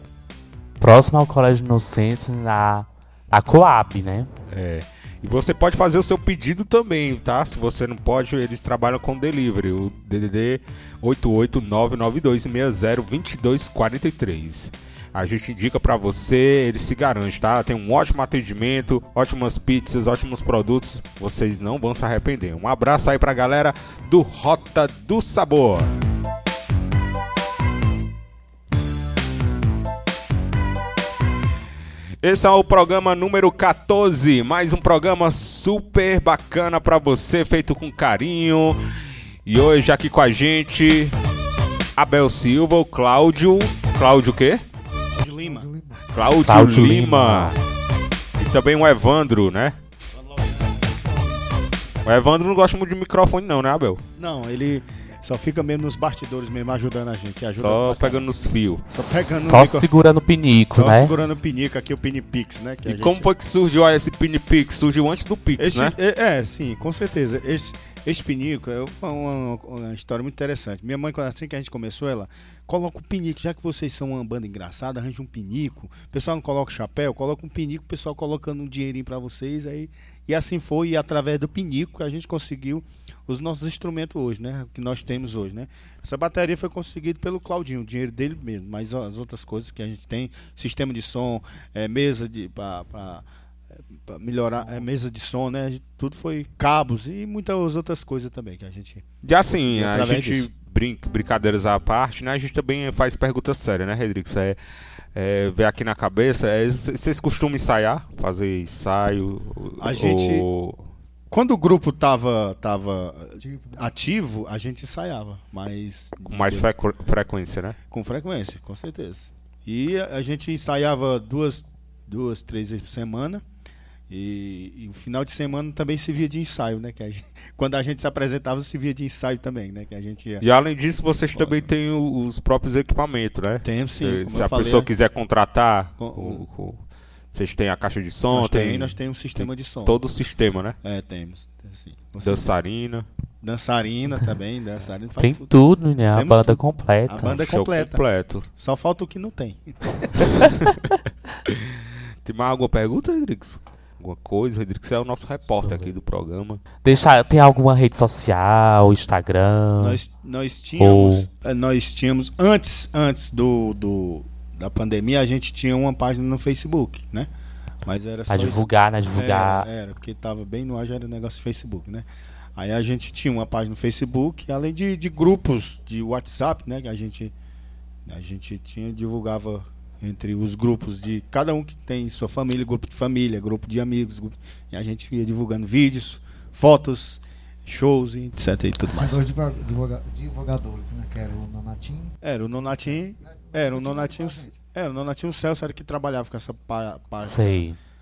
Próximo ao Colégio Inocência, na, na Coab, né? É. E você pode fazer o seu pedido também, tá? Se você não pode, eles trabalham com delivery. O DDD 88992602243. A gente indica pra você, ele se garante, tá? Tem um ótimo atendimento, ótimas pizzas, ótimos produtos. Vocês não vão se arrepender. Um abraço aí pra galera do Rota do Sabor. Esse é o programa número 14, mais um programa super bacana pra você, feito com carinho. E hoje aqui com a gente, Abel Silva, o Cláudio. Cláudio o quê? De Lima. Cláudio, Cláudio Lima. E também o Evandro, né? O Evandro não gosta muito de microfone, não, né, Abel? Não, ele só fica mesmo nos bastidores mesmo ajudando a gente. Ajuda Só pra caramba. pegando nos fios. Só pegando o Só micro- segurando o pinico, Só né? segurando o pinico aqui, o Pinipix, né? que a E gente- como foi que surgiu esse Pinipix? Surgiu antes do Pix, Este- né? é, é, sim, com certeza. Este, este pinico é uma, uma- uma história muito interessante. Minha mãe, quando- assim que a gente começou, ela coloca o pinico, já que vocês são uma banda engraçada, arranja um pinico. O pessoal não coloca chapéu, coloca um pinico, o pessoal colocando um dinheirinho pra vocês. Aí, e assim foi, e através do pinico a gente conseguiu os nossos instrumentos hoje, né? O que nós temos hoje, né? Essa bateria foi conseguida pelo Claudinho, o dinheiro dele mesmo, mas as outras coisas que a gente tem, sistema de som, eh, mesa de para pra melhorar a mesa de som, né? A gente- Tudo foi cabos e muitas outras coisas também que a gente. E assim, Consegui a através gente disso. brinca, brincadeiras à parte, né? A gente também faz perguntas sérias, né, Redrix? É, é, ver aqui na cabeça, é, c- vocês costumam ensaiar? Fazer ensaio? A gente- ou- Quando o grupo tava, tava eh, Tipo, ativo, a gente ensaiava, mas Com mais frecu- frequência, né? com frequência, com certeza. E a a gente ensaiava duas, duas, três vezes por semana. E, e o final de semana também se via de ensaio, né? Que a gente- quando a gente se apresentava, se via de ensaio também, né? Que a gente ia. E além disso, vocês também têm o- os próprios equipamentos, né? Temos sim. Eh, como Se eu a falei, pessoa quiser contratar, Com- o- o- vocês têm a caixa de som, nós, tem, tem nós temos um sistema de som. todo o sistema, né? É, temos. temos sim, com certeza. Dançarina, Dançarina também, dançarina faz Tem tudo. tudo, né? A Temos banda tudo. completa. A banda é show completa. completo. Só falta o que não tem. Tem mais alguma pergunta, Rodrigues? Alguma coisa? Rodrigues é o nosso repórter aqui do programa. Deixar, tem alguma rede social, Instagram? Nós, nós tínhamos, eh, nós tínhamos antes, antes do, do da pandemia a gente tinha uma página no Facebook, né? Mas era só É, a divulgar, né? isso. Divulgar. Era, era, porque tava bem no ar já era negócio de Facebook, né? Aí a gente tinha uma página no Facebook, além de, de grupos de WhatsApp, né, que a gente a gente tinha divulgava entre os grupos de cada um que tem sua família, grupo de família, grupo de amigos, grupo- e a gente ia divulgando vídeos, fotos, shows e etc e tudo tinha mais. dois divulga- divulga- divulgadores, né? Que era o Nonatinho. Era o Nonatinho. Era o É, Nonatinho. Era o Nonatinho Celso era que trabalhava com essa pá- página. Sei.